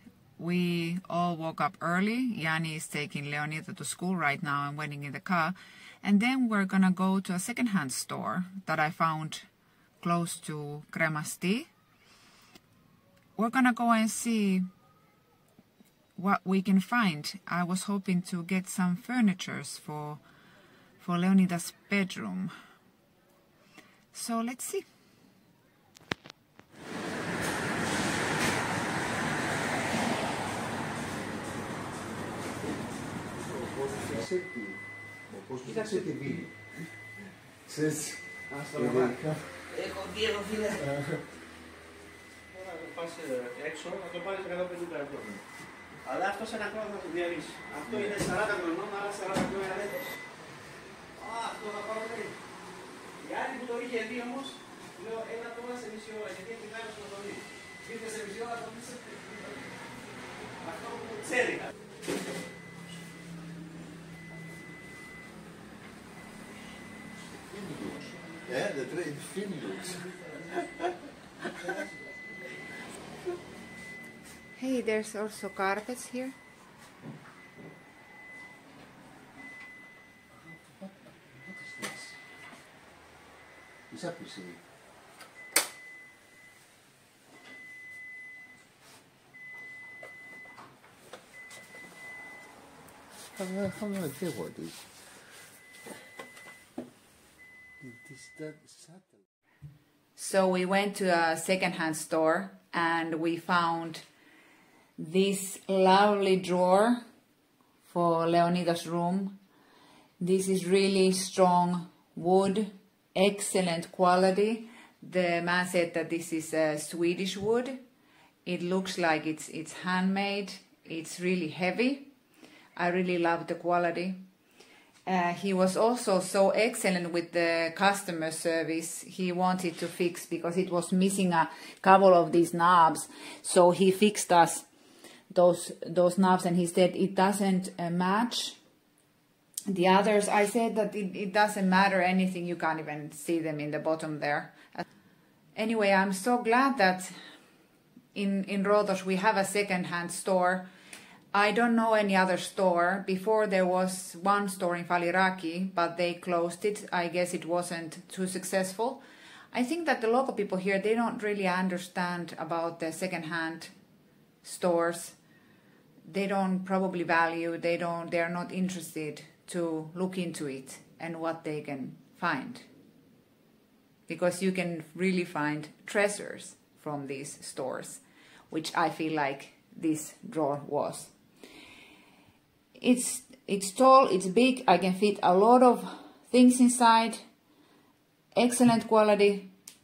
We all woke up early. Yani is taking Leonida to school right now and waiting in the car. And then we're gonna go to a secondhand store that I found close to Kremasti. We're gonna go and see what we can find. I was hoping to get some furnitures for for Leonida's bedroom. So let's see. Κοίταξε τη βίλη. Ξέρεις, Ας το και λαμβάνω. ειδικά, Έχω δει εδώ φίλε. Τώρα να πας ε, έξω να το πάρεις 150 ευρώ. Αλλά αυτός σε ένα χρόνο θα το διαλύσεις. Αυτό είναι 40 χρονών, άρα 40 χρόνια δεν έχει. Α, αυτό θα πάρω λέει. Η άλλη που το είχε δει όμως, λέω ένα το σε μισή ώρα, γιατί έχει κάνει στο δολί. Ήρθε σε μισή ώρα, το πήσε. Αυτό που ξέρει. três filhos. hey, there's also carpets here. What is this? Is that museum? How many, people are tables So we went to a secondhand store and we found this lovely drawer for Leonida's room. This is really strong wood, excellent quality. The man said that this is a Swedish wood. It looks like it's it's handmade. It's really heavy. I really love the quality. Uh, he was also so excellent with the customer service. He wanted to fix because it was missing a couple of these knobs. So he fixed us those those knobs, and he said it doesn't uh, match the others. I said that it, it doesn't matter anything. You can't even see them in the bottom there. Anyway, I'm so glad that in in Rodos we have a second-hand store. I don't know any other store. Before there was one store in Faliraki, but they closed it. I guess it wasn't too successful. I think that the local people here they don't really understand about the second-hand stores. They don't probably value. They don't. They are not interested to look into it and what they can find. Because you can really find treasures from these stores, which I feel like this drawer was. It's it's tall, it's big, I can fit a lot of things inside. Excellent quality,